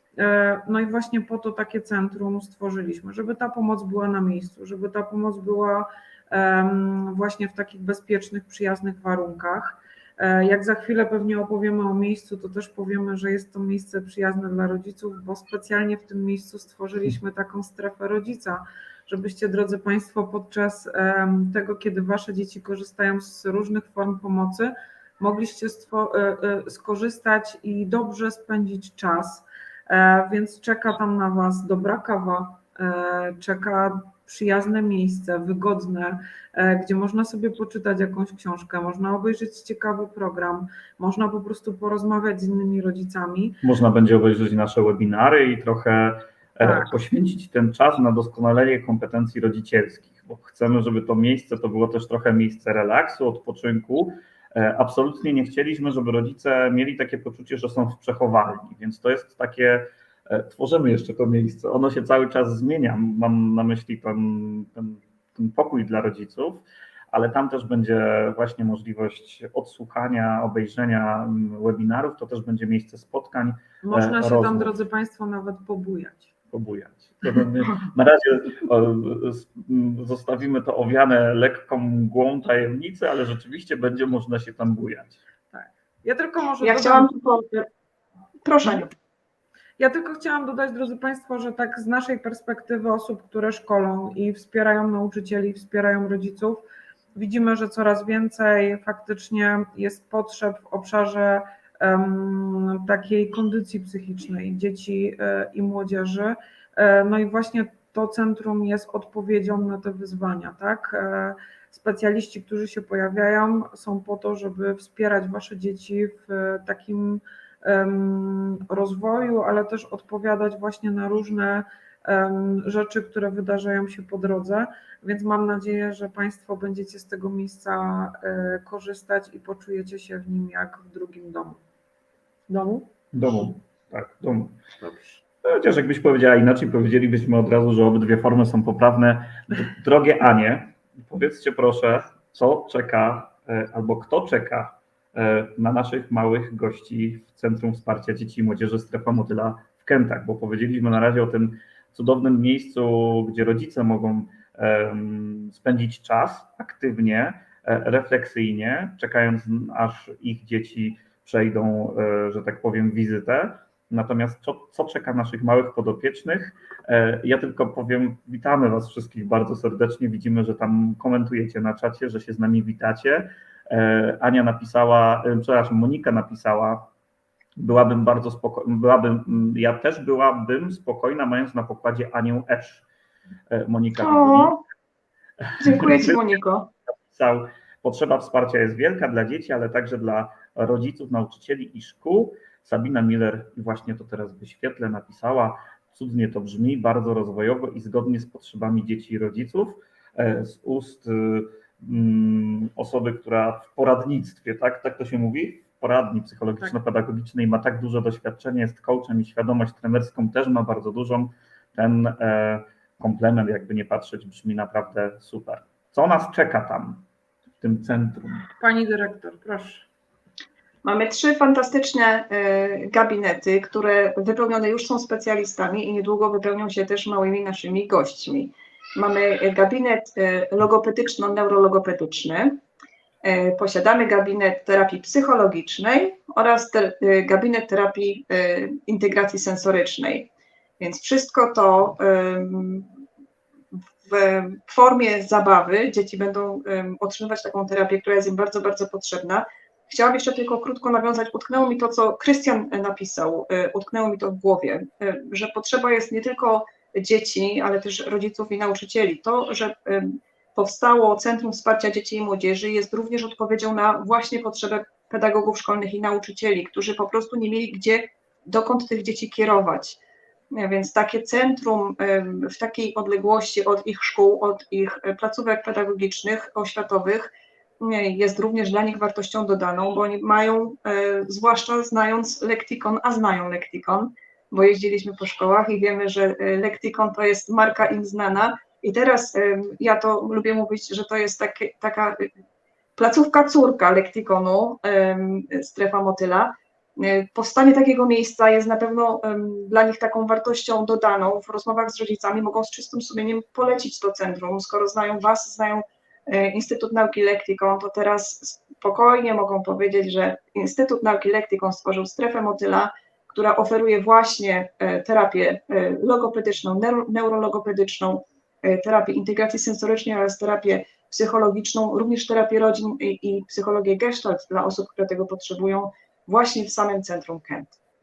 E, No i właśnie po to takie centrum stworzyliśmy, żeby ta pomoc była na miejscu, żeby ta pomoc była właśnie w takich bezpiecznych, przyjaznych warunkach. E, Jak za chwilę pewnie opowiemy o miejscu, to też powiemy, że jest to miejsce przyjazne dla rodziców, bo specjalnie w tym miejscu stworzyliśmy taką strefę rodzica, żebyście, drodzy Państwo, podczas tego, kiedy Wasze dzieci korzystają z różnych form pomocy, mogliście e, e, skorzystać i dobrze spędzić czas. Więc czeka tam na Was dobra kawa, czeka przyjazne miejsce, wygodne, e, gdzie można sobie poczytać jakąś książkę, można obejrzeć ciekawy program, można po prostu porozmawiać z innymi rodzicami. Można będzie obejrzeć nasze webinary i trochę e, Tak. poświęcić ten czas na doskonalenie kompetencji rodzicielskich, bo chcemy, żeby to miejsce to było też trochę miejsce relaksu, odpoczynku. E, Absolutnie nie chcieliśmy, żeby rodzice mieli takie poczucie, że są w przechowalni, więc to jest takie, tworzymy jeszcze to miejsce, ono się cały czas zmienia, mam na myśli ten, ten, ten pokój dla rodziców, ale tam też będzie właśnie możliwość odsłuchania, obejrzenia mm, webinarów, to też będzie miejsce spotkań, Można się rozmów. tam, drodzy Państwo, nawet pobujać. pobujać. Na razie zostawimy to owiane lekką mgłą tajemnicy, ale rzeczywiście będzie można się tam bujać. Ja tylko może Ja dodam- chciałam tylko... Proszę, Aniu. Ja tylko chciałam dodać, drodzy Państwo, że tak z naszej perspektywy osób, które szkolą i wspierają nauczycieli, wspierają rodziców, widzimy, że coraz więcej faktycznie jest potrzeb w obszarze em, takiej kondycji psychicznej dzieci e, i młodzieży. E, no i właśnie to centrum jest odpowiedzią na te wyzwania, tak? E, Specjaliści, którzy się pojawiają, są po to, żeby wspierać Wasze dzieci w takim rozwoju, ale też odpowiadać właśnie na różne rzeczy, które wydarzają się po drodze. Więc mam nadzieję, że Państwo będziecie z tego miejsca e, korzystać i poczujecie się w nim jak w drugim domu. Domu? Domu, tak, domu. Chociaż jakbyś powiedziała inaczej, powiedzielibyśmy od razu, że obydwie formy są poprawne. Drogie Anie, powiedzcie proszę, co czeka e, albo kto czeka na naszych małych gości w Centrum Wsparcia Dzieci i Młodzieży Strefa Motyla w Kętach, bo powiedzieliśmy na razie o tym cudownym miejscu, gdzie rodzice mogą spędzić czas aktywnie, e, refleksyjnie, czekając aż ich dzieci przejdą, e, że tak powiem, wizytę. Natomiast co, co czeka naszych małych podopiecznych? E, Ja tylko powiem, witamy Was wszystkich bardzo serdecznie. Widzimy, że tam komentujecie na czacie, że się z nami witacie. E, Ania napisała, e, przepraszam, Monika napisała, byłabym bardzo spokojna, byłabym, mm, ja też byłabym spokojna, mając na pokładzie Anię Esz. E, Monika O, dziękuję Ci, Moniko. napisał, potrzeba wsparcia jest wielka dla dzieci, ale także dla rodziców, nauczycieli i szkół. Sabina Miller właśnie to teraz wyświetlę, napisała, cudnie to brzmi, bardzo rozwojowo i zgodnie z potrzebami dzieci i rodziców, z ust y, osoby, która w poradnictwie, tak, tak to się mówi? W poradni psychologiczno-pedagogicznej ma tak duże doświadczenie, jest coachem i świadomość trenerską też ma bardzo dużą. Ten e, komplement, jakby nie patrzeć, brzmi naprawdę super. Co nas czeka tam, w tym centrum? Pani dyrektor, proszę. Mamy trzy fantastyczne e, gabinety, które wypełnione już są specjalistami i niedługo wypełnią się też małymi naszymi gośćmi. Mamy gabinet e, logopedyczno-neurologopedyczny, e, posiadamy gabinet terapii psychologicznej oraz e, gabinet terapii integracji sensorycznej. Więc wszystko to w formie zabawy dzieci będą otrzymywać taką terapię, która jest im bardzo, bardzo potrzebna. Chciałam jeszcze tylko krótko nawiązać, utknęło mi to, co Krystian napisał, utknęło mi to w głowie, że potrzeba jest nie tylko dzieci, ale też rodziców i nauczycieli. To, że e, powstało Centrum Wsparcia Dzieci i Młodzieży jest również odpowiedzią na właśnie potrzebę pedagogów szkolnych i nauczycieli, którzy po prostu nie mieli gdzie, dokąd tych dzieci kierować. Nie, Więc takie centrum w takiej odległości od ich szkół, od ich e, placówek pedagogicznych, oświatowych, jest również dla nich wartością dodaną, bo oni mają, e, zwłaszcza znając lektikon, a znają lektikon, bo jeździliśmy po szkołach i wiemy, że e, lektikon to jest marka im znana. I teraz ja to lubię mówić, że to jest takie, taka e, placówka córka lektikonu, strefa motyla. E, Powstanie takiego miejsca jest na pewno dla nich taką wartością dodaną. W rozmowach z rodzicami mogą z czystym sumieniem polecić to centrum. Skoro znają Was, znają Instytut Nauki Lektikon, to teraz spokojnie mogą powiedzieć, że Instytut Nauki Lektikon stworzył strefę motyla, która oferuje właśnie e, terapię e, logopedyczną, neuro- neurologopedyczną, e, terapię integracji sensorycznej oraz terapię psychologiczną, również terapię rodzin i, i psychologię gestalt dla osób, które tego potrzebują, właśnie w samym centrum Kent.